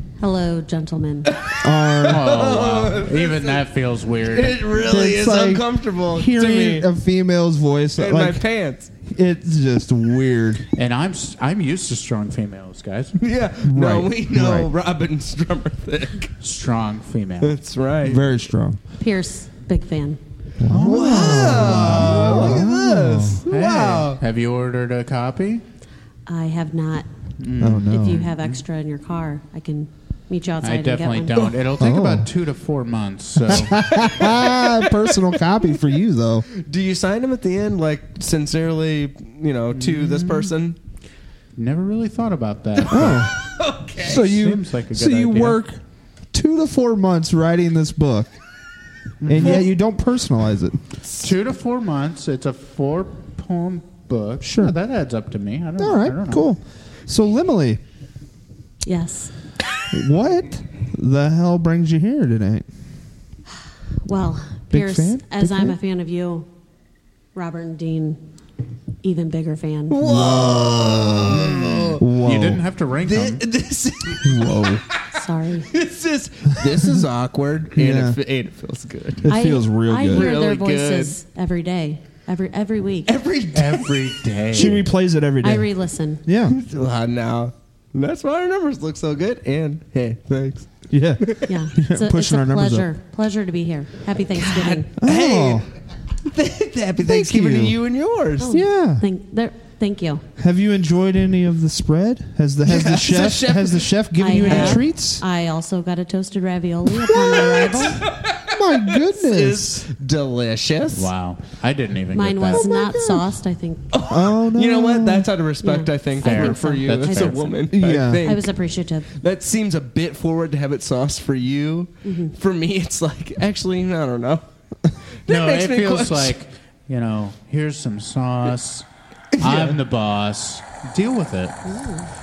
Hello, gentlemen. Our Oh, wow. Even that feels weird. It really It's is like uncomfortable to me. hearing a female's voice, in my like pants. it's just weird. And I'm s- I'm used to strong females, guys. Yeah. No, Right, we know right. Robin Strummer thick. Strong female. That's right. Very strong. Pierce, big fan. Look at Oh. this. Hey, Wow. Have you ordered a copy? I have not. Oh no! If you have extra in your car, I can meet you outside. I definitely and get one. don't. It'll take Oh. about two to four months. So ah, personal copy for you though. Do you sign him at the end, like sincerely, you know, to this person? never really thought about that. Oh. but So you Seems like a so good you idea. work two to four months writing this book, Mm-hmm. and yet you don't personalize it. two to four months. It's a four poem book. Sure. Yeah, that adds up to me. I don't, All I don't right, know. cool. So Limley, Yes. what the hell brings you here tonight? Well, Big Pierce, fan? as Big I'm fan? a fan of you, Robert and Dean, even bigger fan. Whoa, You didn't have to rank Thi- them. This, whoa! Sorry. this is this is awkward, Yeah. and, it, fe- and it feels good. It feels real I, I good. hear Really their good. voices every day, every every week. Every day. Every day. she replays it every day. I re-listen. yeah, Wow, now that's why our numbers look so good. And hey, thanks. yeah. Yeah, it's a, it's Pushing a our numbers up. pleasure. Pleasure to be here. Happy Thanksgiving. Hey, Oh, happy Thanksgiving you. to you and yours. Oh, yeah. Thank, there, thank you. Have you enjoyed any of the spread? Has the has the Yes, the chef, chef- has the chef I given you have- Uh, any treats? I also got a toasted ravioli upon arrival. My goodness! It's delicious. Wow. I didn't even Mine get that. was not sauced. I think Oh no! You know what? That's out of respect, Yeah. I think, Fair. for, for you. That's That's, a fair. woman. Yeah. I think. I was appreciative. that seems a bit forward to have it sauced for you. For me, it's like, actually, I don't know. Mm-hmm. That No, makes it me feels question- like you know. Here's some sauce. I'm the boss. Deal with it.